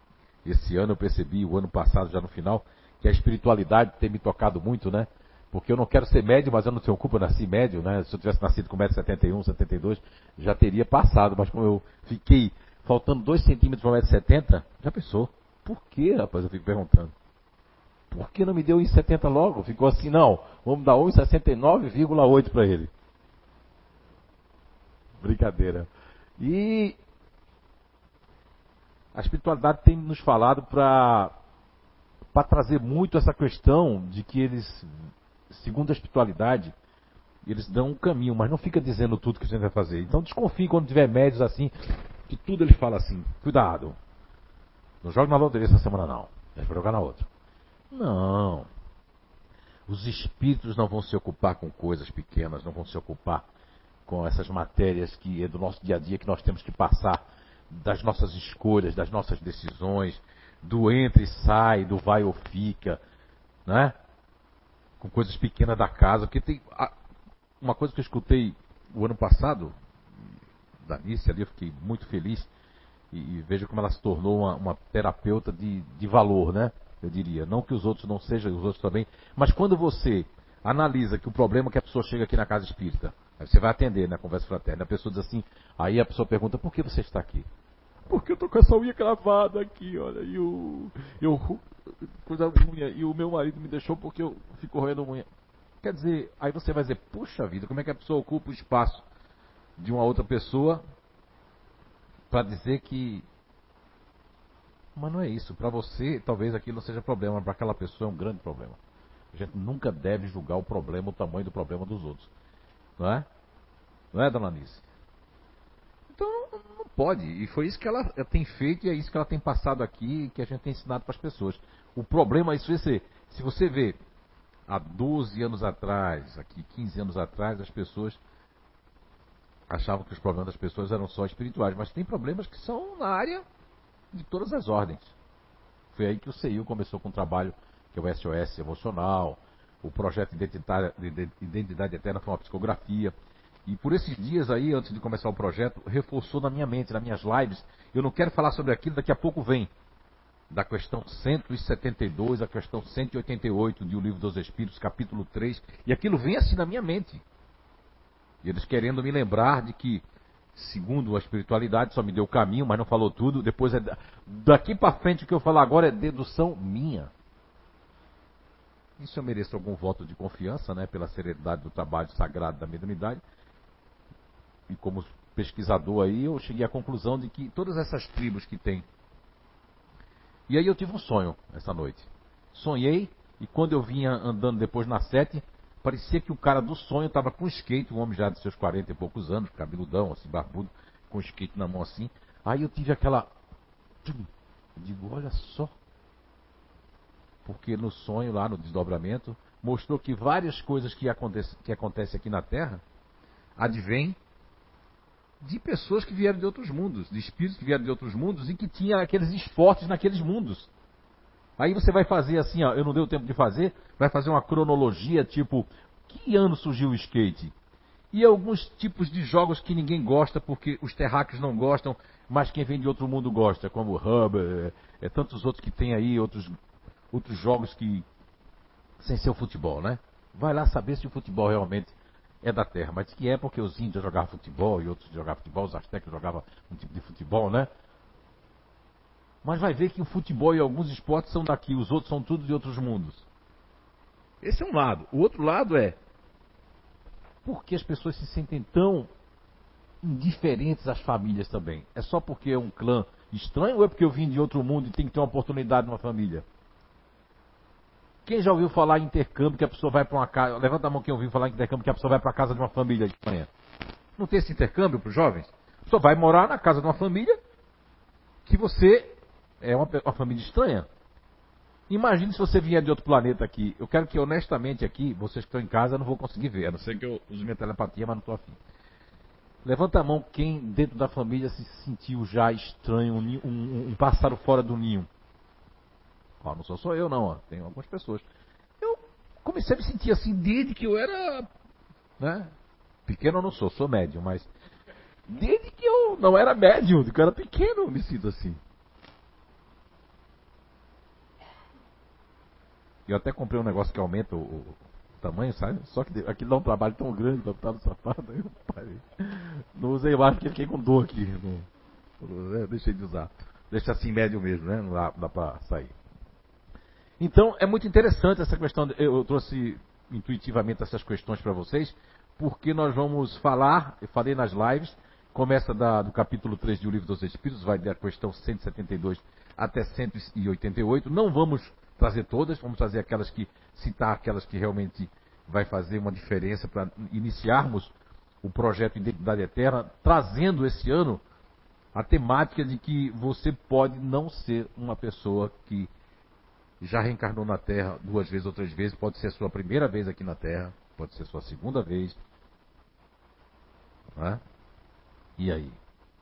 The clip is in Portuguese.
esse ano, eu percebi, o ano passado, já no final, que a espiritualidade tem me tocado muito, né? Porque eu não quero ser médio, mas eu não tenho culpa, eu nasci médio, né? Se eu tivesse nascido com 1,71m, 72 já teria passado. Mas como eu fiquei faltando 2 centímetros para 1,70m, já pensou? Por que, rapaz? Eu fico perguntando. Por que não me deu 1,70 logo? Ficou assim, não. Vamos dar 1,69,8 para ele. Brincadeira. E a espiritualidade tem nos falado para para trazer muito essa questão de que eles, segundo a espiritualidade, eles dão um caminho, mas não fica dizendo tudo que você vai fazer. Então desconfie quando tiver médios assim, que tudo ele fala assim. Cuidado, não joga na loteria essa semana não. Para jogar na outra. Não. Os espíritos não vão se ocupar com coisas pequenas, não vão se ocupar com essas matérias que é do nosso dia a dia que nós temos que passar, das nossas escolhas, das nossas decisões, do entra e sai, do vai ou fica, né? Com coisas pequenas da casa, porque tem uma coisa que eu escutei o ano passado da Nice ali, eu fiquei muito feliz e, e veja como ela se tornou uma, uma terapeuta de, de valor, né? Eu diria. Não que os outros não sejam, os outros também. Mas quando você analisa que o problema é que a pessoa chega aqui na casa espírita, você vai atender na conversa fraterna, a pessoa diz assim, aí a pessoa pergunta, por que você está aqui? Porque eu tô com essa unha cravada aqui, olha, e o. Eu. Coisa unha, e o meu marido me deixou porque eu fico roendo unha. Quer dizer, aí você vai dizer, puxa vida, como é que a pessoa ocupa o espaço de uma outra pessoa para dizer que. Mas não é isso. Para você, talvez aquilo não seja problema, para aquela pessoa é um grande problema. A gente nunca deve julgar o problema, o tamanho do problema dos outros. Não é? Não é, dona Anice? Então não pode. E foi isso que ela tem feito e é isso que ela tem passado aqui que a gente tem ensinado para as pessoas. O problema é isso você, se você vê há 12 anos atrás, aqui 15 anos atrás, as pessoas achavam que os problemas das pessoas eram só espirituais, mas tem problemas que são na área de todas as ordens. Foi aí que o CEIU começou com um trabalho que é o SOS emocional, o projeto Identidade Eterna foi uma psicografia. E por esses dias aí, antes de começar o projeto, reforçou na minha mente, nas minhas lives. Eu não quero falar sobre aquilo, daqui a pouco vem. Da questão 172 à questão 188 de O Livro dos Espíritos, capítulo 3. E aquilo vem assim na minha mente. E eles querendo me lembrar de que, segundo a espiritualidade, só me deu o caminho, mas não falou tudo. Depois é daqui para frente o que eu falar agora é dedução minha. Isso eu mereço algum voto de confiança, né, pela seriedade do trabalho sagrado da mediunidade. E como pesquisador aí, eu cheguei à conclusão de que todas essas tribos que tem. E aí eu tive um sonho essa noite. Sonhei e quando eu vinha andando depois na sete, Parecia que o cara do sonho estava com skate, um homem já de seus 40 e poucos anos, cabeludão, assim, barbudo, com skate na mão assim. Aí eu tive aquela. Eu digo, olha só. Porque no sonho, lá no desdobramento, mostrou que várias coisas que acontecem que acontece aqui na Terra advêm de pessoas que vieram de outros mundos, de espíritos que vieram de outros mundos e que tinham aqueles esportes naqueles mundos. Aí você vai fazer assim, ó, eu não deu tempo de fazer, vai fazer uma cronologia tipo, que ano surgiu o skate? E alguns tipos de jogos que ninguém gosta porque os terráqueos não gostam, mas quem vem de outro mundo gosta, como o Hubber, é, é, tantos outros que tem aí, outros, outros jogos que. sem ser o futebol, né? Vai lá saber se o futebol realmente é da terra, mas que é porque os índios jogavam futebol e outros jogavam futebol, os astecas jogavam um tipo de futebol, né? Mas vai ver que o futebol e alguns esportes são daqui, os outros são tudo de outros mundos. Esse é um lado. O outro lado é por que as pessoas se sentem tão indiferentes às famílias também? É só porque é um clã estranho ou é porque eu vim de outro mundo e tem que ter uma oportunidade numa família? Quem já ouviu falar em intercâmbio que a pessoa vai para uma casa. Levanta a mão quem ouviu falar em intercâmbio que a pessoa vai para a casa de uma família de manhã. Não tem esse intercâmbio para os jovens? Só vai morar na casa de uma família que você é uma, uma família estranha. Imagine se você vier de outro planeta aqui. Eu quero que honestamente aqui, vocês que estão em casa, eu não vou conseguir ver, a não ser que eu use minha telepatia, mas não estou afim. Levanta a mão quem dentro da família se sentiu já estranho, um, um, um pássaro fora do ninho. Ó, não sou só eu não, ó. tem algumas pessoas. Eu comecei a me sentir assim desde que eu era, né? Pequeno eu não sou, sou médio, mas desde que eu não era médio, que eu era pequeno, eu me sinto assim. Eu até comprei um negócio que aumenta o, o tamanho, sabe? Só que aquilo dá um trabalho tão grande pra botar no sapato, eu parei. Não usei mais porque fiquei com dor aqui. Não, é, deixei de usar. Deixa assim médio mesmo, né? Não dá, dá pra sair. Então, é muito interessante essa questão. Eu trouxe intuitivamente essas questões para vocês, porque nós vamos falar, eu falei nas lives, começa da, do capítulo 3 do Livro dos Espíritos, vai da questão 172 até 188. Não vamos trazer todas, vamos trazer aquelas que, citar aquelas que realmente vai fazer uma diferença para iniciarmos o projeto Identidade Eterna, trazendo esse ano a temática de que você pode não ser uma pessoa que já reencarnou na Terra duas vezes ou três vezes, pode ser a sua primeira vez aqui na Terra, pode ser a sua segunda vez. É? E aí?